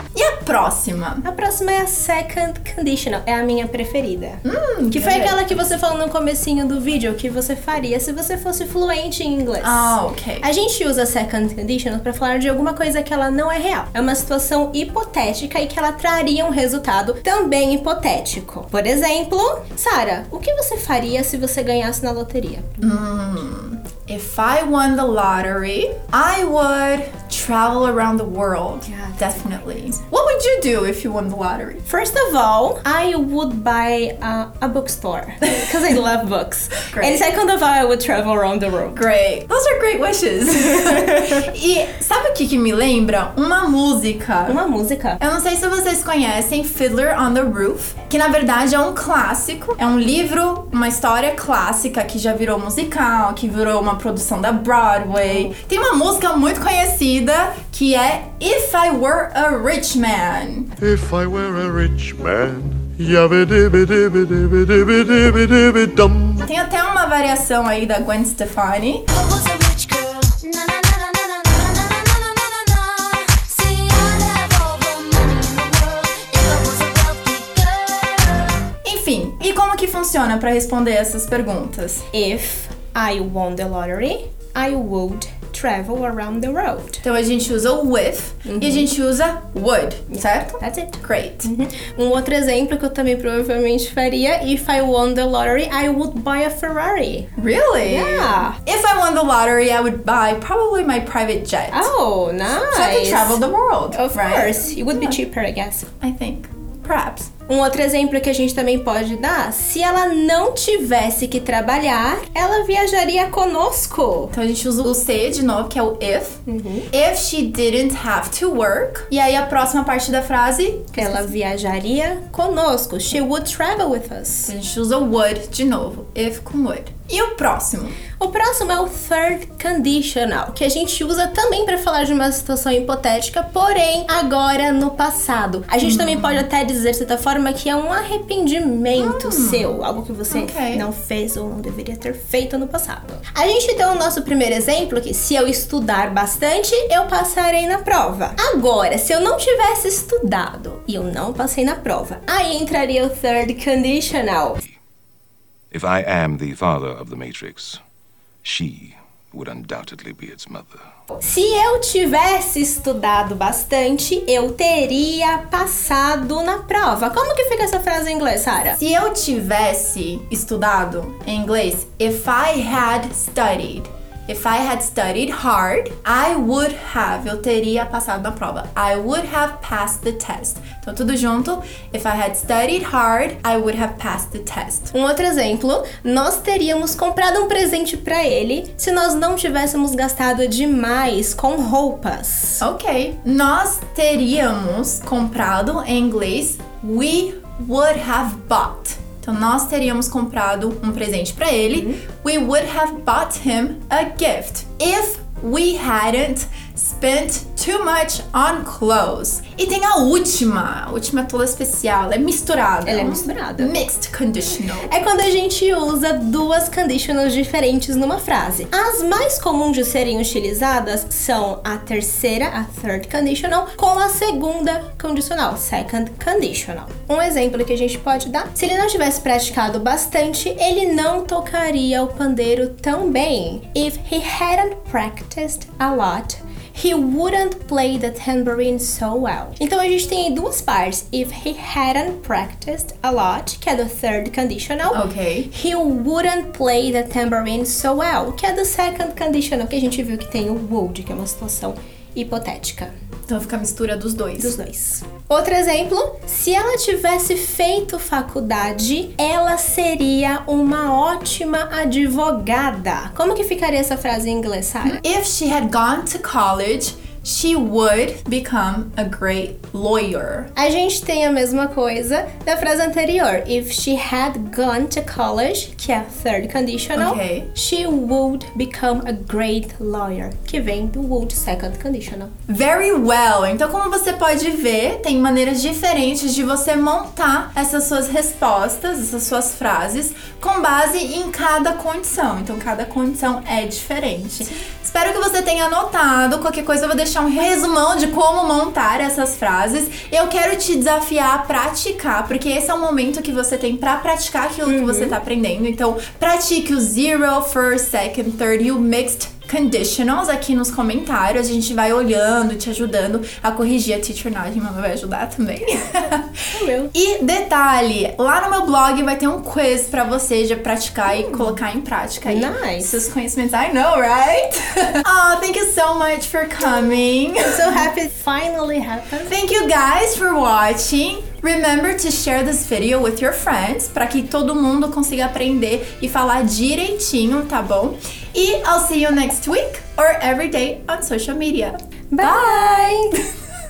E a próxima? A próxima é a second conditional, é a minha preferida. Hum, Hum, que foi quero ver. aquela que você falou no comecinho do vídeo que você faria se você fosse fluente em inglês. Ah, ok. A gente usa a second conditional para falar de alguma coisa que ela não é real. É uma situação hipotética e que ela traria um resultado também hipotético. Por exemplo, Sara, o que você faria se você ganhasse na loteria? If I won the lottery, I would Travel around the world. Yeah. Definitely. What would you do if you won the lottery? First of all, I would buy uh, a bookstore because I love books. Great. And second of all, I would travel around the world. Great. Those are great wishes. e sabe o que, que me lembra? Uma música. Uma música. Eu não sei se vocês conhecem Fiddler on the Roof, que na verdade é um clássico, é um livro, uma história clássica que já virou musical, que virou uma produção da Broadway. Tem uma música muito conhecida que é If I Were a Rich Man. If I were a rich man, yabba dibba dibba dibba dibba dibba dibba dum. Tem até uma variação aí da Gwen Stefani. I was a rich girl. Na na na na na na na na na na na na. See, I'd have all the money in the world if I was a wealthy girl. Enfim, e como que funciona pra responder essas perguntas? If I won the lottery, I would travel around the world. Então a gente usa o with e a gente usa would, certo? Uhum. That's it. Great. Um outro exemplo que eu também provavelmente faria, if I won the lottery, I would buy a Ferrari. Really? Yeah. If I won the lottery, I would buy probably my private jet. Oh, nice. So I could travel the world. Of right? course, it would be cheaper, I guess. I think. Perhaps. Um outro exemplo que a gente também pode dar, se ela não tivesse que trabalhar, ela viajaria conosco. Então a gente usa o se de novo, que é o if. Uhum. If she didn't have to work. E aí a próxima parte da frase, Ela viajaria conosco. She would travel with us. a gente usa o would de novo. If com would. E o próximo? O próximo é o third conditional, que a gente usa também para falar de uma situação hipotética, porém agora no passado. A gente também pode até dizer de certa forma que é um arrependimento seu, algo que você Ok. não fez ou não deveria ter feito no passado. A gente tem o nosso primeiro exemplo que se eu estudar bastante, eu passarei na prova. Agora, se eu não tivesse estudado e eu não passei na prova, aí entraria o third conditional. If I am the father of the Matrix, she would undoubtedly be its mother. Se eu tivesse estudado bastante, eu teria passado na prova. Como que fica essa frase em inglês, Sara? Se eu tivesse estudado em inglês, if I had studied. If I had studied hard, I would have. Eu teria passado na prova. I would have passed the test. Então, tudo junto. If I had studied hard, I would have passed the test. Um outro exemplo, nós teríamos comprado um presente pra ele se nós não tivéssemos gastado demais com roupas. Ok. Nós teríamos comprado em inglês. We would have bought. Então, nós teríamos comprado um presente pra Uhum. ele. We would have bought him a gift. If we hadn't spent too much on clothes. E tem a última. A última é toda especial. Ela é misturada. Ela é misturada. Mixed conditional. É quando a gente usa duas conditionals diferentes numa frase. As mais comuns de serem utilizadas são a terceira, a third conditional, com a segunda condicional, second conditional. Um exemplo que a gente pode dar: se ele não tivesse praticado bastante, ele não tocaria o pandeiro tão bem. If he hadn't practiced a lot, He wouldn't play the tambourine so well. Então a gente tem aí duas partes. If he hadn't practiced a lot, que é do third conditional. Ok. He wouldn't play the tambourine so well, que é do second conditional, que a gente viu que tem o would, que é uma situação hipotética Então fica a mistura dos dois. dos dois. Outro exemplo, se ela tivesse feito faculdade, ela seria uma ótima advogada. Como que ficaria essa frase em inglês, Sarah? If she had gone to college, she would become a great lawyer. A gente tem a mesma coisa da frase anterior. If she had gone to college, que é a third conditional, Ok. she would become a great lawyer, que vem do would second conditional. Very well. Então, como você pode ver, tem maneiras diferentes de você montar essas suas respostas, essas suas frases, com base em cada condição. Então, cada condição é diferente. Espero que você tenha anotado. Qualquer coisa, eu vou deixar um resumão de como montar essas frases. Eu quero te desafiar a praticar, porque esse é o momento que você tem pra praticar aquilo que você tá aprendendo. Então, pratique o zero, first, second, third e o mixed conditionals aqui nos comentários. A gente vai olhando, te ajudando a corrigir. A teacher Nadia vai ajudar também. É meu. E detalhe, lá no meu blog vai ter um quiz pra você já praticar e colocar em prática aí Hum. Nice. seus conhecimentos. I know, right? oh, thank you so much for coming. So happy it finally happened. Thank you guys for watching. Remember to share this video with your friends para que todo mundo consiga aprender e falar direitinho, tá bom? E I'll see you next week or every day on social media. Bye.